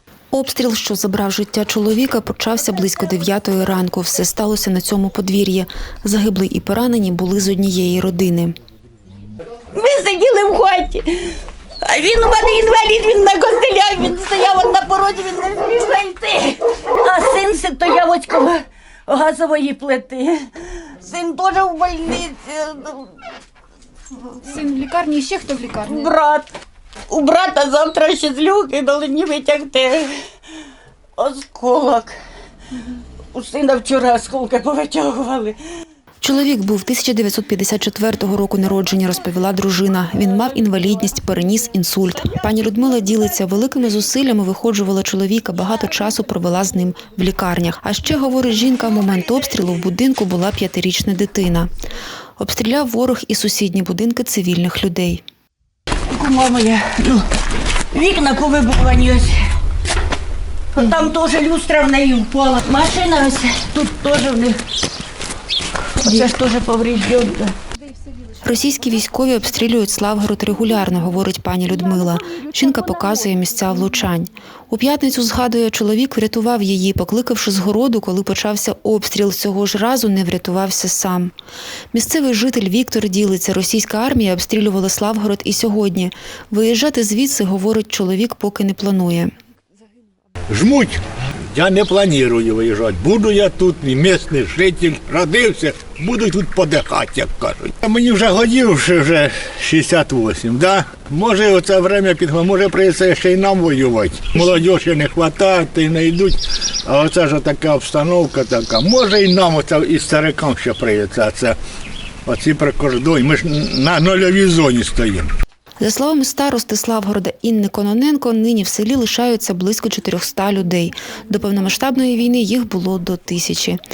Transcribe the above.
Обстріл, що забрав життя чоловіка, почався близько 9 ранку. Все сталося на цьому подвір'ї. Загиблий і поранені були з однієї родини. Ми сиділи в хаті. А він у мене інвалід, він на костелях, він стояв от на порозі, він не зміг зайти. А син стояв ось коло газової плити. Син теж в больниці. Син в лікарні, ще хто в лікарні? Брат. У брата завтра ще з люки дали витягти. Осколок. У сина вчора осколки повитягували. Чоловік був 1954 року народження, розповіла дружина. Він мав інвалідність, переніс інсульт. Пані Людмила ділиться великими зусиллями, виходжувала чоловіка, багато часу провела з ним в лікарнях. А ще говорить жінка, в момент обстрілу в будинку була п'ятирічна дитина. Обстріляв ворог і сусідні будинки цивільних людей. Кума моя, ну, вікна повибувані ось. Там теж люстра в неї впала. Машина ось тут теж в них. Оце ж теж повреждено. Російські військові обстрілюють Славгород регулярно, говорить пані Людмила. Жінка показує місця влучань. У п'ятницю згадує, чоловік врятував її, покликавши з городу, коли почався обстріл. Цього ж разу не врятувався сам. Місцевий житель Віктор ділиться. Російська армія обстрілювала Славгород і сьогодні. Виїжджати звідси, говорить чоловік, поки не планує. жмуть. Я не планую виїжджати. Буду я тут, і місний житель, родився, буду тут подихати, як кажуть. А мені вже годів вже 68, да? Може оце время підходить, може прийде ще й нам воювати. Молодь ще не вистачає, та й не йдуть. А оце ж така обстановка така. Може і нам оце і старикам ще прийдеться. Оці прикордонні. Ми ж на нульовій зоні стоїмо. За словами старости Славгорода Інни Кононенко, нині в селі лишаються близько 400 людей. До повномасштабної війни їх було до тисячі.